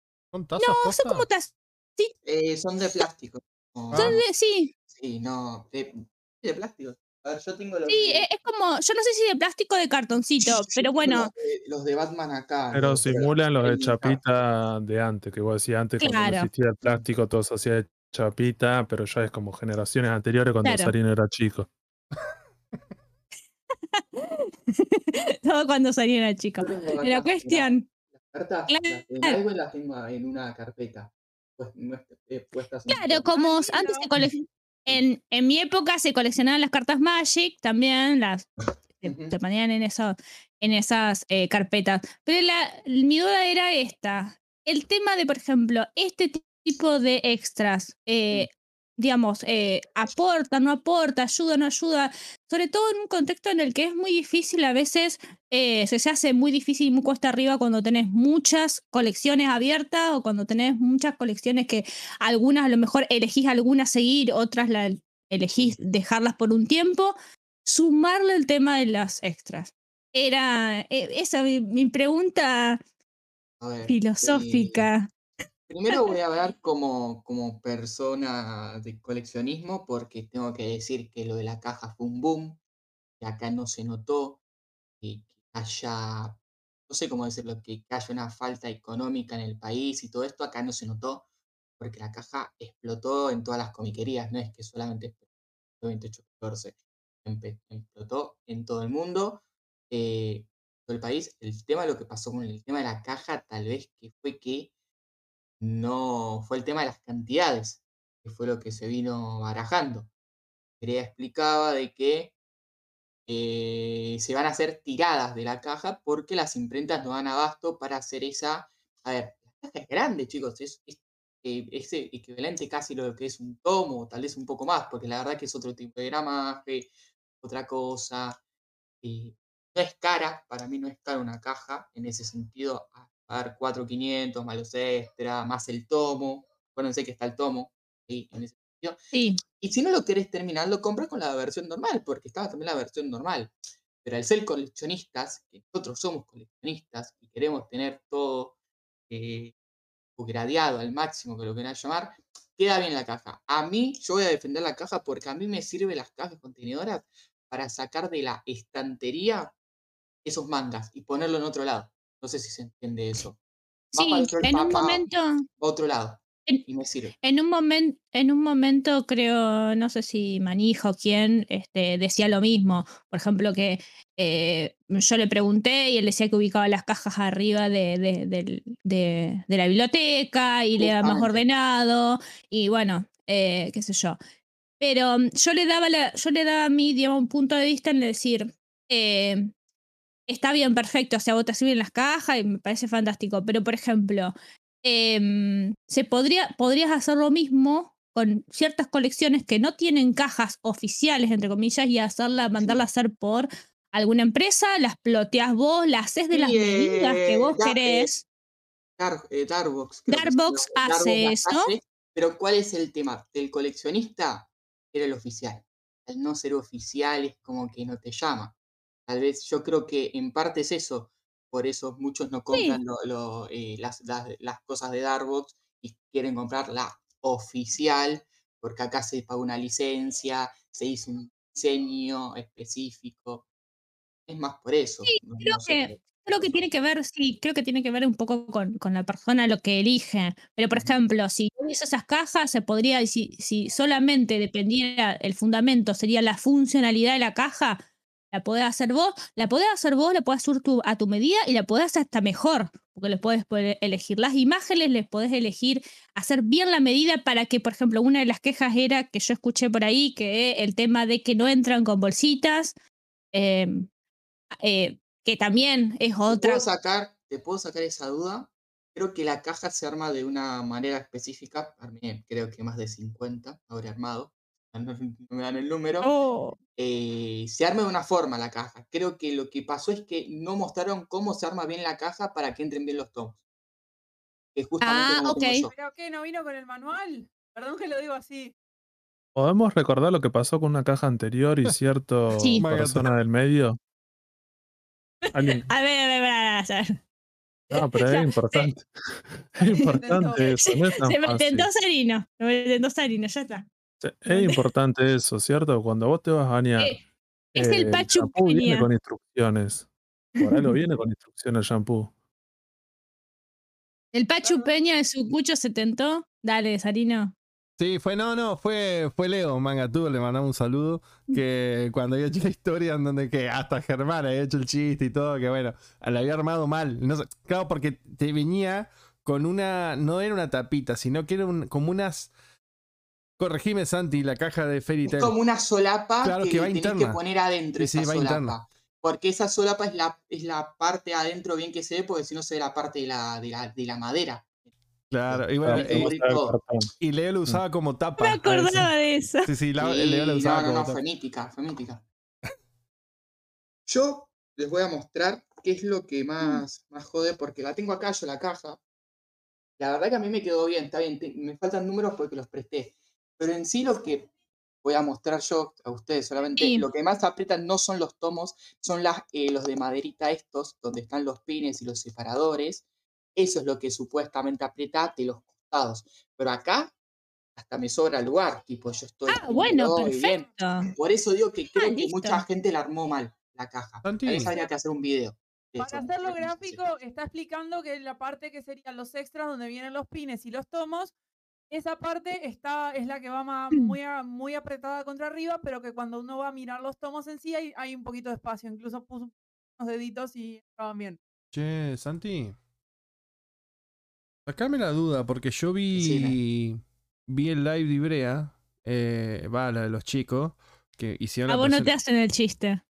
¿Son tazas? no, posta? son como tazas. Eh, son de plástico. Son de- sí, Sí, no. De, de plástico. A ver, yo tengo los sí, de, es como, yo no sé si de plástico o de cartoncito, pero bueno, Los de, los Batman acá. Pero simulan los de chapita de antes, que vos decías antes cuando no Claro. existía el plástico, todo se hacía de chapita, pero ya es como generaciones anteriores cuando Claro. Sarino era chico. todo cuando salía era La cuestión, Las cartas, las de Claro. Nightwing las tengo en una carpeta. Pues, no es- eh, puestas en claro, como antes se coleccionaban, en, en mi época se coleccionaban las cartas Magic, también las se, ponían en, eso, en esas eh, carpetas. Pero la, mi duda era esta. El tema de, por ejemplo, este ti- tipo de extras, eh, digamos, eh, aporta, no aporta, ayuda, no ayuda, sobre todo en un contexto en el que es muy difícil a veces, eh, se, se hace muy difícil y muy cuesta arriba cuando tenés muchas colecciones abiertas o cuando tenés muchas colecciones que algunas a lo mejor elegís algunas seguir, otras la elegís dejarlas por un tiempo, sumarle el tema de las extras. Era eh, esa mi, mi pregunta ver, filosófica. Primero voy a hablar como, como persona de coleccionismo porque tengo que decir que lo de la caja fue un boom, que acá no se notó que, haya, no sé cómo decirlo, que, haya una falta económica en el país y todo esto acá no se notó porque la caja explotó en todas las comiquerías, no es que solamente explotó en 2814, empe- explotó en todo el mundo, eh, todo el país. El tema, lo que pasó con el tema de la caja, tal vez que fue que no fue el tema de las cantidades, que fue lo que se vino barajando. Perea explicaba de que eh, se van a hacer tiradas de la caja porque las imprentas no dan abasto para hacer esa... A ver, la caja es grande, chicos, es, es, eh, equivalente casi lo que es un tomo, tal vez un poco más, porque la verdad que es otro tipo de gramaje, otra cosa. eh, no es cara, para mí no es cara una caja, en ese sentido, pagar 4.500 más los extra, más el tomo. Acuérdense que está el tomo, ¿sí? en ese sentido. Sí, Y si no lo querés terminar, lo compras con la versión normal, porque estaba también la versión normal. Pero al ser coleccionistas, que nosotros somos coleccionistas y queremos tener todo eh, gradeado al máximo, que lo quieran llamar, queda bien la caja. A mí, yo voy a defender la caja porque a mí me sirven las cajas contenedoras para sacar de la estantería esos mangas y ponerlo en otro lado. No sé si se entiende eso. Va sí, en un momento, otro lado en, y me sirve. en un momento, en un momento creo, no sé si Manija o quién, este, decía lo mismo. Por ejemplo, que eh, yo le pregunté y él decía que ubicaba las cajas arriba de, de- del- de- de la biblioteca y le era más ordenado y bueno, eh, qué sé yo. Pero mm, yo le daba la, yo le daba a mí, digamos, un punto de vista en decir, eh, está bien, perfecto, o sea, vos te sirven las cajas y me parece fantástico, pero por ejemplo, em, se podría, podrías hacer lo mismo con ciertas colecciones que no tienen cajas oficiales, entre comillas, y hacerla, mandarla a hacer por alguna empresa, las ploteas vos, las haces de Sí, las medidas que vos da- eh, querés. Dar, eh, Darbox. que Darbox Darbox hace eso. hace, pero ¿cuál es el tema? Del coleccionista era el oficial. Al no ser oficial es como que no te llama. Tal vez yo creo que en parte es eso. Por eso muchos no compran lo- lo, eh, las, las, las cosas de Darbox y quieren comprar la oficial, porque acá se paga una licencia, se hizo un diseño específico. Es más por eso. no- creo no sé que- Creo que tiene que ver, sí, creo que tiene que ver un poco con, con la persona lo que elige. Pero, por ejemplo, si hubiese esas cajas, se podría, si, si solamente dependiera el fundamento, sería la funcionalidad de la caja, la podés hacer vos, la podés hacer vos, la podés hacer tu- a tu medida y la podés hacer hasta mejor, porque les podés elegir las imágenes, les podés elegir hacer bien la medida para que, por ejemplo, una de las quejas era que yo escuché por ahí, que el tema de que no entran con bolsitas. em, eh, que también es Te otra. puedo sacar, te puedo sacar esa duda. Creo que la caja se arma de una manera específica. Armé, creo que más de 50 habré armado. No, no me dan el número. Oh, Eh, se arma de una forma la caja. Creo que lo que pasó es que no mostraron cómo se arma bien la caja para que entren bien los tomos. Que justamente Ah, ok. yo. ¿Pero qué? ¿No vino con el manual? Perdón que lo digo así. ¿Podemos recordar lo que pasó con una caja anterior y cierto Sí. persona del medio? Alguien- a ver, a ver, a ver, a ver. No, pero es importante. Es importante eso, no es tan Se me fácil. intentó Sarino. Se me intentó Sarino, ya está. Se- Es importante eso, ¿cierto? Cuando vos te vas a bañar. Eh, es el eh, Pachu shampoo viene Peña. con instrucciones. Por algo viene con instrucciones el shampoo. El Pachu. Peña de Sucucho se tentó. Dale, Sarino. Sí, fue, no, no, fue, fue Leo Mangatú, le mandamos un saludo, que cuando había hecho la historia en donde que hasta Germán había hecho el chiste y todo, que bueno, la había armado mal. No sé, claro, porque te venía con una, no era una tapita, sino que era un- como unas, corregime Santi, la caja de Fairy Es Tail. como una solapa Claro, que, que va tenés que poner adentro Sí, esa va solapa. interna. Porque esa solapa es la, es la parte adentro bien que se ve, porque si no se ve la parte de la, de la, de la madera. Claro, y bueno, y, Leo lo usaba como tapa. No me acordaba de eso. Sí, sí, la- Sí, Leo lo usaba no, no, como no, tapa. fue mítica, fue mítica. Yo les voy a mostrar qué es lo que más, más jode, porque la tengo acá yo la caja. La verdad que a mí me quedó bien, está bien, te- me faltan números porque los presté. Pero en sí lo que voy a mostrar yo a ustedes solamente, Sí. lo que más aprietan no son los tomos, son las, eh, los de maderita estos, donde están los pines y los separadores. Eso es lo que supuestamente aprieta de los costados. Pero acá hasta me sobra lugar, tipo yo estoy... Ah, bueno, bien. perfecto. Por eso digo que creo que mucha gente la armó mal, la caja. Vez habría que hacer un video. de Para hacerlo gráfico, está explicando que la parte que serían los extras, donde vienen los pines y los tomos, esa parte está, es la que va ma- Mm. muy, a- muy apretada contra arriba, pero que cuando uno va a mirar los tomos en sí hay, hay un poquito de espacio. Incluso puso unos deditos y estaban bien. Che, Santi. Sacame la duda, porque yo vi, vi el live de Ibrea, eh, va, la de los chicos, que hicieron A la vos no te hacen el chiste.